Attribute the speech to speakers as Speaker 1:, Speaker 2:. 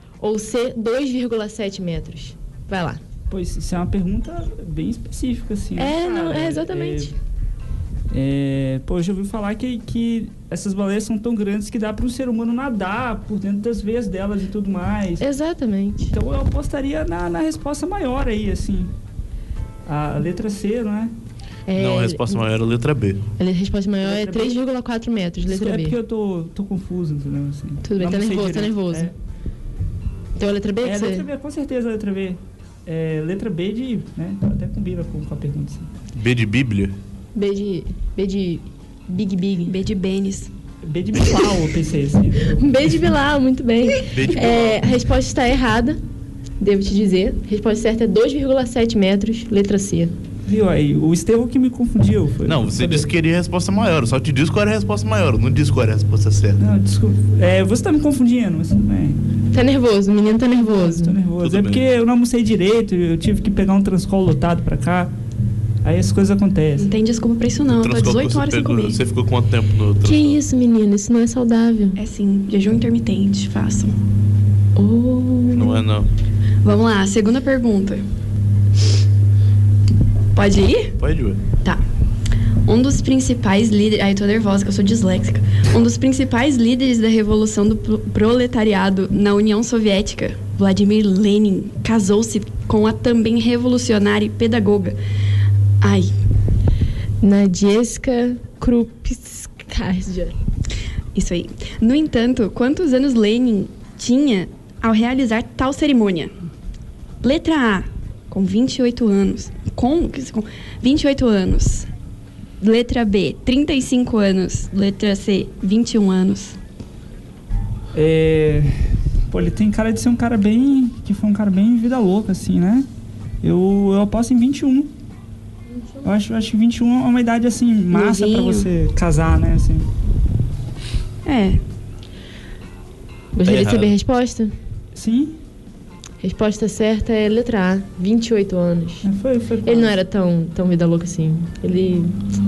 Speaker 1: Ou C, 2,7 metros. Vai lá.
Speaker 2: Pois isso é uma pergunta bem específica, assim. né,
Speaker 1: É, não,
Speaker 2: cara?
Speaker 1: é exatamente.
Speaker 2: É, é, pô, eu já ouvi falar que, que essas baleias são tão grandes que dá para um ser humano nadar por dentro das veias delas e tudo mais.
Speaker 1: Exatamente.
Speaker 2: Então eu apostaria na, na resposta maior aí, assim. A letra C, não é?
Speaker 1: É,
Speaker 3: Não, a resposta maior era a letra B.
Speaker 1: A resposta maior é
Speaker 2: Letra B.
Speaker 1: 3,4 metros,
Speaker 2: é
Speaker 1: letra B.
Speaker 2: porque eu tô, tô confuso, entendeu? Assim.
Speaker 1: Tudo bem,
Speaker 2: Eu
Speaker 1: tá
Speaker 2: não sei
Speaker 1: nervoso, tá
Speaker 2: direito.
Speaker 1: nervoso.
Speaker 2: É.
Speaker 1: Então a letra B
Speaker 2: É,
Speaker 1: que você...
Speaker 2: letra B, com certeza a letra B. É, letra B de. Né? Até combina com, com a pergunta. Assim.
Speaker 3: B de Bíblia?
Speaker 1: B de... B de... Big Big.
Speaker 4: B de Benes.
Speaker 2: B de Bilau, eu pensei assim.
Speaker 1: B de Bilal, muito bem.
Speaker 3: B de
Speaker 1: É, a resposta está errada, devo te dizer. A resposta certa é 2,7 metros, letra C.
Speaker 2: Viu aí? O Estevão que me confundiu. Foi,
Speaker 3: Não, você
Speaker 2: foi-
Speaker 3: disse que queria a resposta maior. eu Só te disse qual era a resposta maior. eu Não disse qual era a resposta certa.
Speaker 2: Não, desculpa. É, você tá me confundindo, mas tudo bem.
Speaker 1: Tá nervoso, o menino tá nervoso.
Speaker 2: Tô nervoso.
Speaker 3: Tudo bem.
Speaker 2: é porque eu não almocei direito, eu tive que pegar um transcol lotado pra cá. Aí as coisas acontecem.
Speaker 4: Não tem desculpa pra isso não, eu tô
Speaker 3: Transcopo,
Speaker 4: 18
Speaker 3: você
Speaker 4: tá horas sem
Speaker 3: pegou-
Speaker 4: comer.
Speaker 3: Você ficou quanto tempo no
Speaker 1: Que
Speaker 3: transcopo?
Speaker 1: isso, menino, isso não é saudável.
Speaker 4: É sim, jejum intermitente, façam.
Speaker 1: Oh.
Speaker 3: Não é não.
Speaker 4: Vamos lá, segunda pergunta. Pode ir?
Speaker 3: Pode ver.
Speaker 4: Tá. Um dos principais líderes. Ai, tô nervosa que eu sou disléxica. Um dos principais líderes da Revolução do Pro- Proletariado na União Soviética, Vladimir Lenin, casou-se com a também revolucionária e pedagoga. Ai,
Speaker 1: Nadieska Krupskaya.
Speaker 4: isso aí. No entanto, quantos anos Lenin tinha ao realizar tal cerimônia? Letra A, com 28 anos. Com, com 28 anos. Letra B, 35 anos. Letra C, 21 anos.
Speaker 2: É. Pô, ele tem cara de ser um cara bem. que foi um cara bem vida louca, assim, né? Eu, eu aposto em 21. Eu acho, eu acho que 21 é uma idade, assim, massa pra
Speaker 4: Novinho.
Speaker 2: você casar, né? Assim.
Speaker 4: É,
Speaker 1: Gostaria de
Speaker 3: Tá errado.
Speaker 1: saber a resposta?
Speaker 2: Sim?
Speaker 1: Resposta certa é letra A, 28 anos.
Speaker 2: é, Foi, foi.
Speaker 1: Ele
Speaker 2: quase.
Speaker 1: não era tão, tão vida louca assim. Ele.